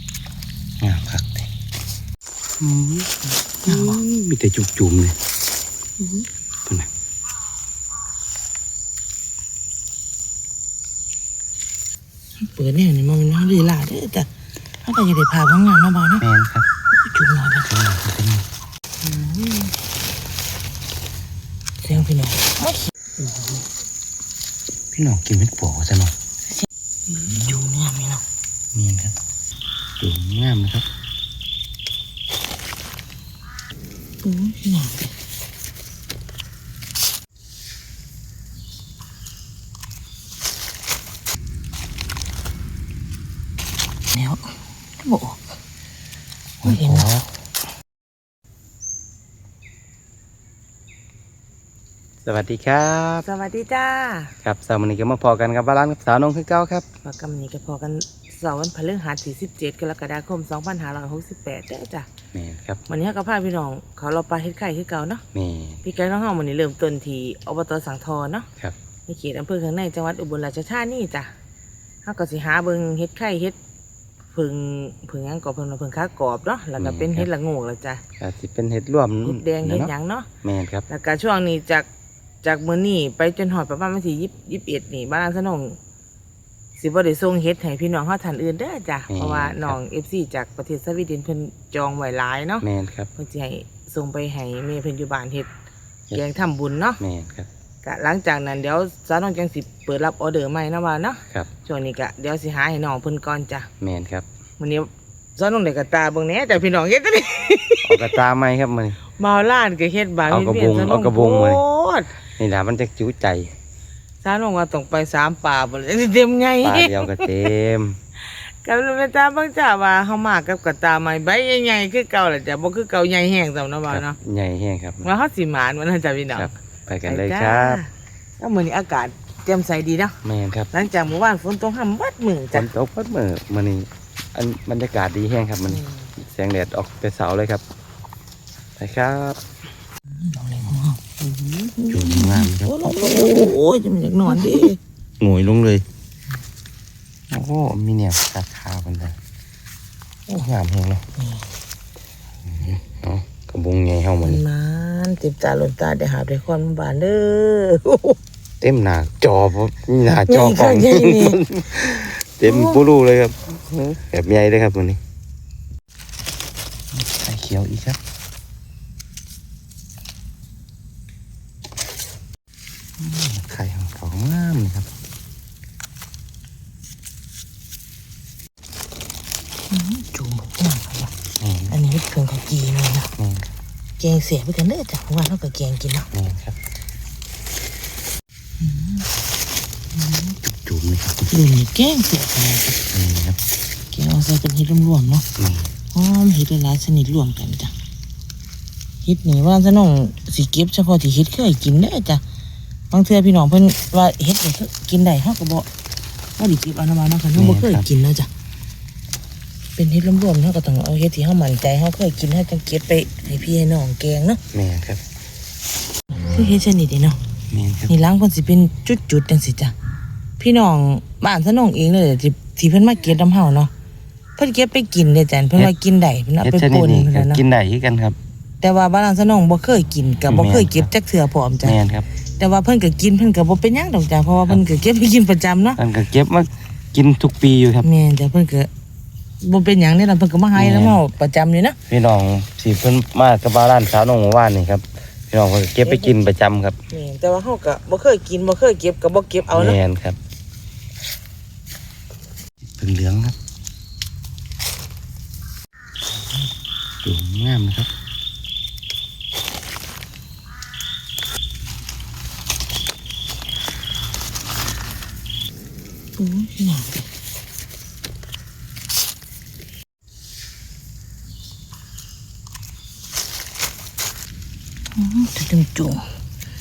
งามคักเลยอืมอืมมีแต่จุ่มๆเลยเป็นไงเปิดเนี่ยนี่มันเป็นห้องดีลาเด้อแต่เขาก็จะได้พาข้างงานเนาะบ่าวเนาะแมนครับจุ่มหน่อยนะข้างหลังก็เป็นไงเสียงพี่น้องพี่น้องกินเป็นปอกซะหน่อยจุ่มเนี่ยมีเนาะ เมียนครับจุ่มงามนะครับโอ้ยพี่น้องแล้วบอกโอ้ยเห็นขแล้อวสวัสดีครับ สวัสดีจ้า ครับสาวมันนี้ก็มาพอกันกับบ้านกับสาวน้องคือเก้าครับมากำนี้ก็พอกัน เสาร์วันพฤหัสที่17กรกฎาคม 2568เด้อจ้ะแม่นครับวันนี้ก็พาพี่น้องเขาเราไปลาเฮ็ดไข่คือเก่าเนาะแม่พี่ไก่น้องเฮาวันนี้เริ่มต้นที่อบตสังทองเนาะครับในเขตอำเภอข้างในจังหวัดอุบลราชธานีจ้ะเฮาก็สิหาเบิ่งเฮ็ดไข่เฮ็ดผึ่งผึ่งหยังก็เพิ่นว่าผึ่งค้ากรอบเนาะแล้วก็เป็นเฮ็ดละโงกแล้วจ้ะอาจจะเป็นเห็ดร่วมเฮ็ดแดงเฮ็ดหเนาะยังเนาะ แม่นครับ แล้วก็ช่วงนี้จากจากมื้อนี้ไปจนฮอดประมาณวันที่20 21นี่บ้านสนอง สิบ่ได้ส่งเฮ็ดให้พี่น้องเฮาท่านอื่นเด้อจ้ะเพราะว่าน้อง FC จากประเทศสวีเดนเพิ่นจองไว้หลายเนาะแม่นครับเพิ่นสิให้ส่งไปให้แม่เพิ่นอยู่บ้านเฮ็ดแกงทำบุญเนาะแม่นครับก็หลังจากนั้นเดี๋ยวสาวน้องจังสิเปิดรับออเดอร์ใหม่นะว่าเนาะครับช่วงนี้ก็เดี๋ยวสิหาให้น้องเพิ่นก่อนจ้ะแม่นครับมื้อนี้สาวน้องได้กระตาเบิ่งแหน่แต่พี่น้องเฮ็ดจังได๋เอากระตาไหมครับมันบ่าวล้านก็เฮ็ดบางเอากระบุงสาวน้เอากระบุงมาโพดนี่แหละมันจะจิ้วใจ สาวน้องว่าต้องไปสามป่าบ่เลยเต็มไงปลาเดียวก็เต็มก็เลยไปตามเบิ่งจ้าว่าเฮามากับกระตาใหม่ใบใหญ่ๆคือเก่าแหละจ้ะบ่คือเก่าใหญ่แห้งซำเนาะบ่าวครัเนาะบใหญ่แห้งครับว่าเฮาสิหมานมันน่าจะพี่น้องครับไปกันเลยไปคจ้ารับแล้วมื้อนี้อากาศแจ่มใสดีเนาะแม่นครับ หลังจากเมื่อวานฝนตกห่ำบัดมื้อฝจ้ะนตกพัดมือมันนี่อันบรรยากาศดีแห้งครับมันนี่แสงแดดออกแต่เสาเลยครับไปครับ จุ่มงามครับโอ้โหโอ้ยจะมันอยากนอนดิหงอยลงเลย โอ้โหมีเนี่ยตัดขาคนเลยโอ้งามแห้งเนาะเอากระบุงไงเฮามันมันเต็มตาหล่นตาได้หาด้วยความบานเด้อเต็มหน้าจอบ่มีหน้าจอใหญ่ของค่ะใหญ่นี่เต็มปูรูเลยครับ แบบใหญ่เลยครับวันนี้ไข่เขียวอีกครับอืมไข่ของเขางามเลยครับ จูบหนังค่ะ นี่ อันนี้เพิ่งเขากีเลยนะ นี่ แกงเสียไปกันเด้อจ้ะเพราะว่าเขาก็แกงกินเนาะนี่ครับจุ่มๆนี่ครับดูนี่แกงเสียไปเลยจ้ะนี่ครับแกงเอาใส่เป็นเห็ดรวมๆเนาะนี่หอมเห็ดหลายๆชนิดรวมกันจ้ะเห็ดนี่ว่าจะน้องสิเก็บเฉพาะที่เห็ดเคยกินเด้อจ้ะบางเทื่อพี่น้องเพิ่นว่าเห็ดนี่กินได้เฮาก็บ่ว่าดิเก็บเอาน้ำมาเนาะค่ะเฮาบ่เคยกินเนาะจ้ะ เป็นเห็ดรวมๆเฮาก็ต้องเอาเห็ดที่เฮามั่นใจเฮาเคยกินเฮาจังเก็บไปให้พี่ให้น้องแกงเนาะแม่นครับคือเฮ็ดชนิดนี้เนาะแม่นครับนี่ล้างเพิ่นสิเป็นจุดๆจังสิจ้ะพี่น้องบ้านสนองเองเลยที่ที่เพิ่นมาเก็บน้ำเฮาเนาะเพิ่นเก็บไปกินเด้อจ้ะเพิ่นว่ากินได้เพิ่นเอาเฮ็ดไปชนิป่ดนนี้เพิ่นก็น่ะเนาะกินได้คือกันครับ แต่ว่าบ้านสนองบ่เคยกินก็บ่เคยเก็บจักเทื่อพร้อมจ้ะแม่นครับแต่ว่าเพิ่นก็กินเพิ่นก็บ่เป็นหยังดอกจ้ะเพราะว่าเพิ่นก็เก็บไปกินประจำเนาะอันก็เก็บมากินทุกปีอยู่ครับแม่นจ้ะเพิ่นก็ บ่เป็นหยังนี่ล่ะเพิ่นก็มาให้น้ำเฮาประจำนี่เนาะพี่น้องสิเพิ่นมากับบ้านสาวนงเมื่อวานนี่ครับพี่น้องเพิ่นก็เก็บไปกินประจำครับแม่นแต่ว่าเฮาก็บ่เคยกินบ่เคยเก็บก็บ่เก็บเอาเนาะแม่นครับเป็นเหลืองครับดูงามนะครับโอ้ยพี่น้องอืม จะจุ่มจุ่ม